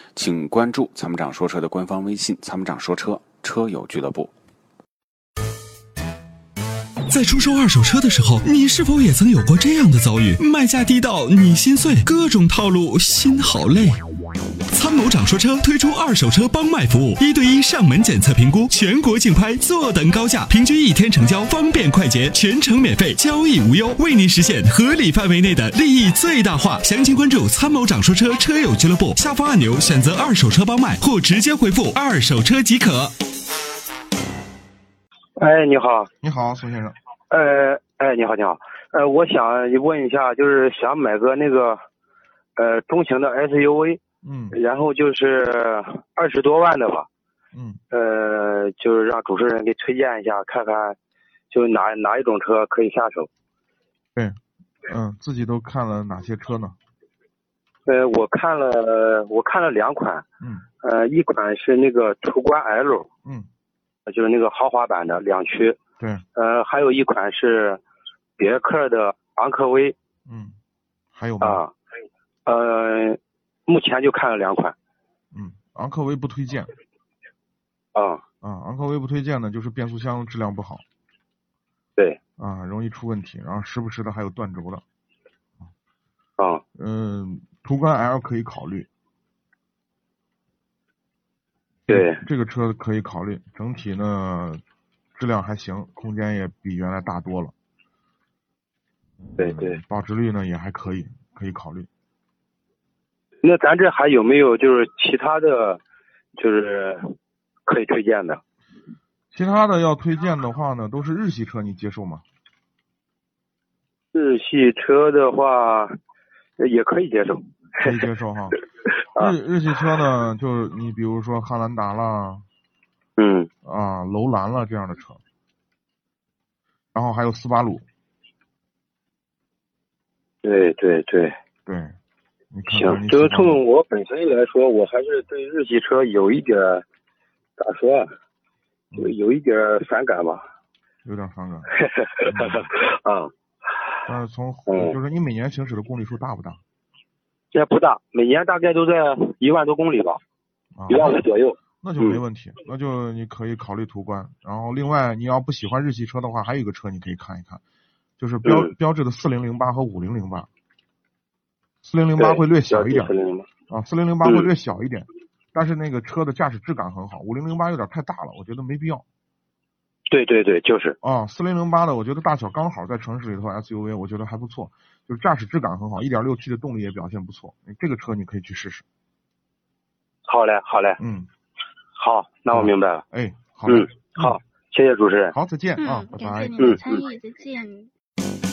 请关注参谋长说车的官方微信“参谋长说车车友俱乐部在出售二手车的时候，你是否也曾有过这样的遭遇？卖价低到你心碎，各种套路，心好累。参谋长说车推出二手车帮卖服务，一对一上门检测评估，全国竞拍，坐等高价，平均一天成交，方便快捷，全程免费，交易无忧，为您实现合理范围内的利益最大化。详情关注参谋长说车车友俱乐部下方按钮，选择二手车帮卖，或直接回复二手车即可。哎，你好，你好，宋先生。呃，哎，你好，你好，呃，我想问一下，就是想买个那个，呃，中型的 SUV，嗯然后就是二十多万的吧，嗯呃，就是让主持人给推荐一下，看看就是哪哪一种车可以下手。嗯，自己都看了哪些车呢？呃，我看了，我看了两款，嗯呃，一款是那个途观 L，嗯，就是那个豪华版的两驱，对，呃，还有一款是别克的昂科威嗯，还有吗？啊，呃，目前就看了两款。嗯，昂科威不推荐啊，啊，昂科威不推荐呢，就是变速箱质量不好对，啊，容易出问题，然后时不时的还有断轴的。啊，嗯，途观 L 可以考虑，对，这个车可以考虑，整体呢质量还行，空间也比原来大多了，嗯对对。保值率呢也还可以，可以考虑。那咱这还有没有就是其他的，就是可以推荐的？其他的要推荐的话呢，都是日系车，你接 受吗？日系车的话，也可以接受。可以接受哈。啊日日系车呢，就是你比如说汉兰达啦嗯，啊、楼兰啦这样的车，然后还有斯巴鲁，对对对，对，你看看行。你就是喜欢哪从我本身来说，我还是对日系车有一点儿咋说啊，就有一点儿反感吧。 有点反感，嗯啊，但是从嗯就是你每年行驶的公里数大不大现在不大，每年大概都在一万多公里吧，啊一？万五左右。那就嗯没问题，那就你可以考虑途观。然后另外你要不喜欢日系车的话，还有一个车你可以看一看，就是标、嗯标志的四零零八和五零零八。四零零八会略小一点，点。啊，四零零八会嗯略小一点，但是那个车的驾驶质感很好。五零零八有点太大了，我觉得没必要对对对，就是。啊。四零零八的，我觉得大小刚好，在城市里头 SUV 我觉得还不错，就是驾驶质感很好，一点六 T 的动力也表现不错。这个车你可以去试试。好嘞，好嘞，嗯，好，那我明白了。哎，好嘞，嗯，好，谢谢主持人。好，再见啊，拜感拜。谢您的嗯参与，再见。